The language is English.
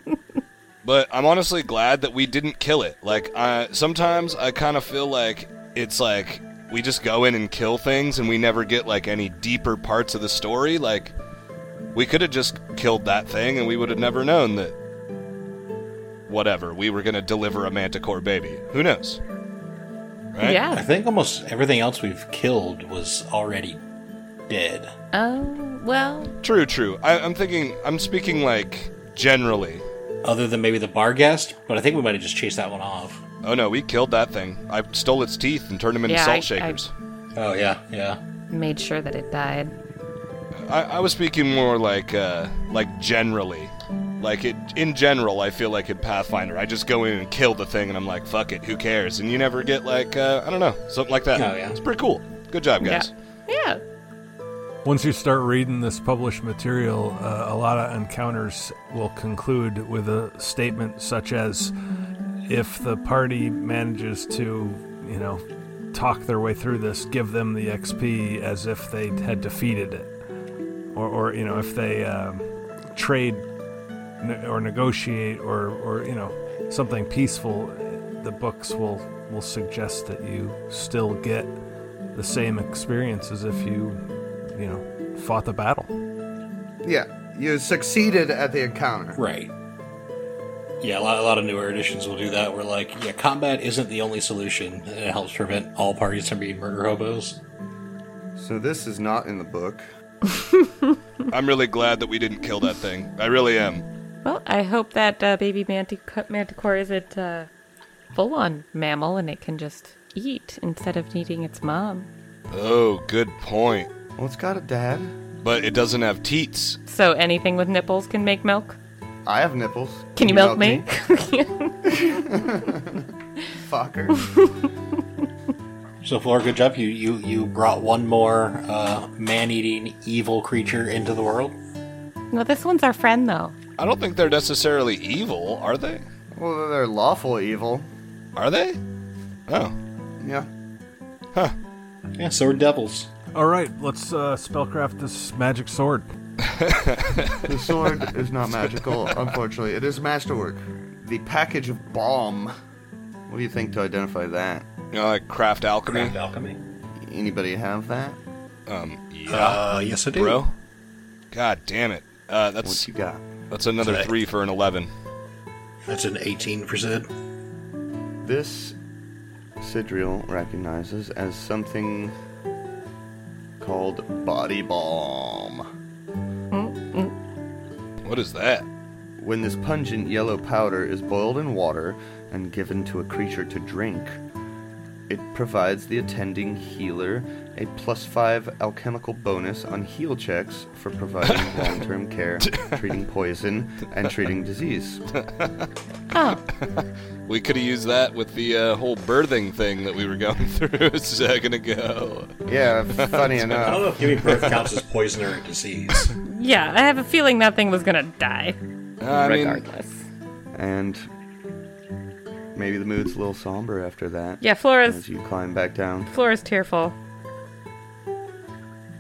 but I'm honestly glad that we didn't kill it. Like, I, sometimes I kind of feel like it's like we just go in and kill things and we never get like any deeper parts of the story. Like, We could have just killed that thing and we would have never known that whatever, we were going to deliver a manticore baby. Who knows? Right? I Yeah. think almost everything else we've killed was already dead. Oh, well, True, true. I, I'm thinking, I'm speaking like generally. Other than maybe the bar guest, but I think we might have just chased that one off. Oh no, we killed that thing. I stole its teeth and turned them into Yeah, salt I- I- shakers. Oh yeah, yeah. made sure that it died. I, I was speaking more like uh, like generally. Like it in general, I feel like in Pathfinder, I just go in and kill the thing, and I'm like, "Fuck it, who cares?" And you never get like uh, I don't know something like that. Oh, yeah. it's pretty cool. Good job, guys. Yeah. Yeah. Once you start reading this published material, uh, a lot of encounters will conclude with a statement such as if the party manages to, you know, talk their way through this, give them the XP as if they had defeated it. Or, or you know, if they um, trade ne- or negotiate or, or, you know, something peaceful, the books will, will suggest that you still get the same experience as if you you know, fought the battle. Yeah, you succeeded at the encounter. Right. Yeah, a lot, a lot of newer editions will do that. Where like, yeah, combat isn't the only solution. and It helps prevent all parties from being murder hobos. So this is not in the book. I'm really glad that we didn't kill that thing. I really am. Well, I hope that uh, baby mantic- manticore isn't uh, full on mammal and it can just eat instead of needing its mom. Oh, good point. Well, it's got a dad. But it doesn't have teats. So anything with nipples can make milk? I have nipples. Can you, milk, me? Fucker. So, Flora, good job. You you you brought one more uh, man-eating evil creature into the world. no, this one's our friend though. I don't think they're necessarily evil, are they? well, they're lawful evil. Are they? Oh, Yeah. huh. Yeah, so we're devils. All right, let's uh, spellcraft this magic sword. The sword is not magical, unfortunately. It is masterwork. The package of balm. What do you think to identify that? You know, like craft alchemy. alchemy. Anybody have that? Um, yeah, Uh, yes, I do. bro. God damn it. Uh, What that's you got? that's another Today. three for an eleven. That's an eighteen percent. This Sidriel recognizes as something called body balm. What is that? When this pungent yellow powder is boiled in water and given to a creature to drink, it provides the attending healer a plus five alchemical bonus on heal checks for providing long term care, treating poison, and treating disease. Oh, We could have used that with the uh, whole birthing thing that we were going through a second ago. Yeah, funny I don't enough. know if giving Oh, birth counts as poison or a disease. yeah, I have a feeling that thing was gonna die. I mean, regardless. And maybe the mood's a little somber after that. yeah, Flora's As you climb back down. Flora's tearful.